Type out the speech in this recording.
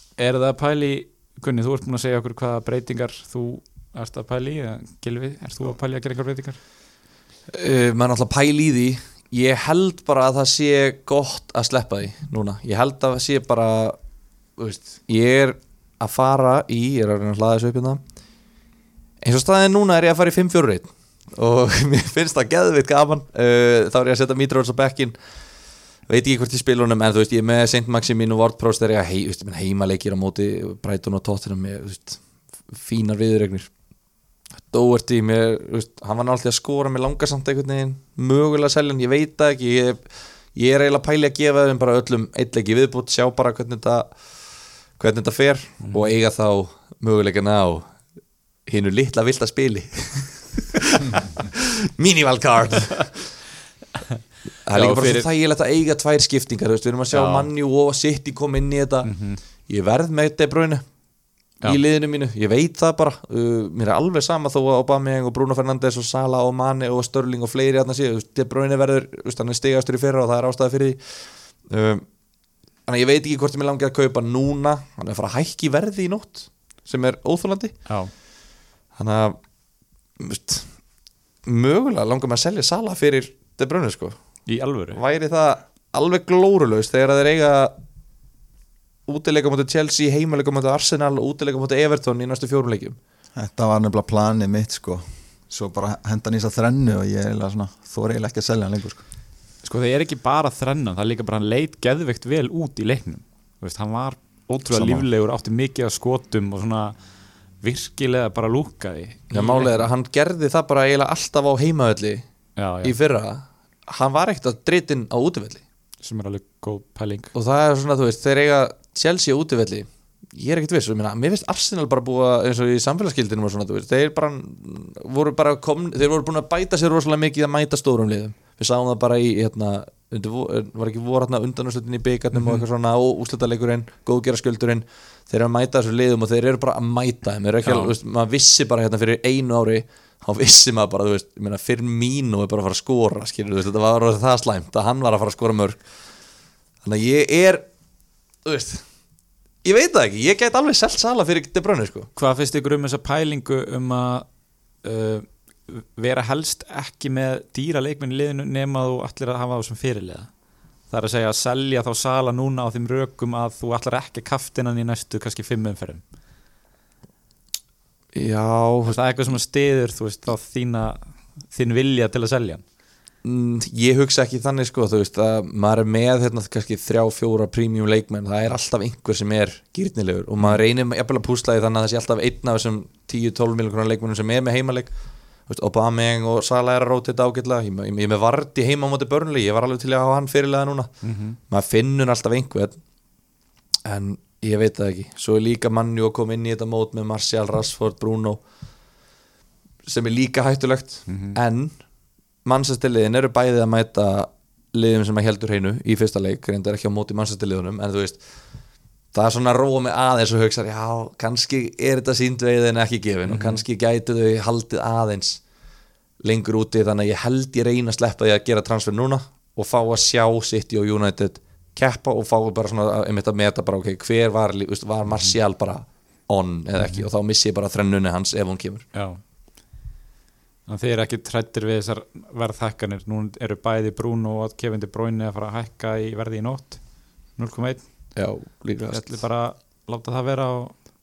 er það að pæli Gunni, þú ert múin að segja okkur hvaða breytingar þú ert að pæli, eða Gilvi, ert þú að pæli að gera einhver breytingar? uh, maður er alltaf pæl í því Ég held bara að það sé gott að sleppa því núna Ég held að það sé bara þú veist, Ég er að fara í, ég er að reyna að hlaða þessu upp hérna Eins og staðið núna er ég að fara í 5-4-1 Og mér finnst það geðveitt gaman uh, Þá er ég að setja Mitrovic á bekkin veit ekki hvort ég spila honum en þú veist ég er með Saint Maximin og Ward-Prowse þegar ég hei, veist, menn heimaleikir á móti Brighton og Tottenham með þú veist, fínar viðregnir Doherty, mér, þú veist, hann var náttúrulega að skora með langar samt einhvern veginn mögulega selja hann, ég veit það ekki ég, ég er eiginlega pæli að gefa þeim bara öllum eitleiki viðbútt, sjá bara hvernig þetta hvernig þetta fer Mhm. og eiga þá möguleikana á hinnu litla vilda spili minivalkard það er Já, líka bara fyrir- svo þægilegt að eiga tvær skiptingar, þú veist, við erum að sjá Já. Mhm. mannjú og City koma inn í þetta ég verð með De Bruyne Já. í liðinu mínu, ég veit það bara uh, mér er alveg sama þó að Aubameyang og Bruno Fernandes og Sala og Mane og Störling og fleiri þarna síðan, þú veist, De Bruyne verður þú veist, hann er stigastur í fyrra og það er ástæða fyrir því um, þannig að ég veit ekki hvort ég mér langi að kaupa núna hann er að fara að hækki verði í nótt sem er óþólandi Já, þannig að þú veist, mögulega langar mér að selja Sala fyrir De Bruyne sko í alvöru væri það alveg glórulaust þegar þeir eiga útileika mútið Chelsea, heimileika mútið Arsenal og útileika mútið Everton í næstu fjórum leikjum Mm. Þetta var nefnilega planið mitt sko svo bara henda hann í þess að þrennu og ég er eiginlega svona, þóri eiginlega ekki að selja hann lengur sko. Sko það er ekki bara þrennan, það er líka bara hann leit geðveikt vel út í leiknum Þú veist, hann var ótrúlega Sammála. líflegur, átti mikið að skotum og svona virkilega bara lúkaði Já, málið er að hann gerði það bara eiginlega alltaf á heimavelli já, í já, fyrra hann var ekkert að dritin á útivelli sem er alveg góð pæling og það er svona, þú veist, þeir eiga Chelsea á útivelli ég er ekkert viss, ég meina, mér finnst Arsenal bara búa eins og í samfélagsgildinum og svona, þú veist, þeir bara voru bara komn, þeir voru búin að bæta sér rosalega mikið að mæta stórum liðum við sáum það bara í, hérna undir, vo- var ekki voru hérna undanúrslutin í byggarnum og eitthvað svona, og úrslutaleikurinn, góðgeraskjöldurinn þeir eru að mæta þessum liðum og þeir eru bara að mæta þeim, þeir eru ekki Já. alveg, þú veist, maður vissi bara hérna fyrir einu ári þá vissi maður bara, þú veist, ég meina, fyrir mínu er bara að fara að skora, skilur, þú veist, þetta var orðið það slæmt að hann var að fara að skora mörg Þannig að ég er Þú veist Ég veit það ekki, ég gæti alveg selt sala fyrir De Bruyne sko Hvað finnst ykkur um þessa pælingu um að uh, vera helst ekki með dýra leikminn í liðinu nema þú ætlir að hafa þá sem fyrirliða Það er að segja að selja þá sala núna á þeim rökum að þú ætlar ekki að kaftinan í næstu kannski fimm umferðum Já Og það er eitthvað sem stiður, þú veist, þá þína, þín vilja til að selja hann Mm, Ég hugsa ekki þannig sko, þú veist að maður er með hérna kannski þrjá, fjóra premium leikmenn, það er alltaf einhver sem er gýrnilegur og maður reynir jafnvel að púsla því þannig að það sé alltaf einn af þessum 10-12 miljonar leikmennum sem er með heimaleik Þú veist, Aubameyang og Sala er að róta þetta ágætlega ég, ég, ég er með Vardy heima á móti börnli ég var alveg til að hafa hann fyrirlega núna maður finnur alltaf einhvern en ég veit það ekki svo er líka manni og kom inn í þetta mót með Martial, Rashford, Bruno sem er líka hættulegt en mannsæstiliðin eru bæðið að mæta liðum sem að heldur hreinu í fyrsta leik reyndar ekki á móti mannsæstiliðunum en þú veist, það er svona róa mig aðeins og hugsa, já, kannski er þetta síndveið en ekki gefin og kannski gætu þau haldið aðeins lengur úti þannig að ég held ég reyna að sleppa því að gera transfer núna og fá að sjá City og United keppa og fá bara svona einmitt að meta bara ok, hver var, lí- þú veist, var Martial bara on eða ekki og þá missi ég bara þrennunni hans ef hún kemur Já Þannig að þið eru ekki trættir við þessar verðhækkanir Nú eru bæði Bruno og Kevin De Bruyne að fara að hækka í verði í nótt 0,1 Já, Ég líka ætli bara að láta það vera og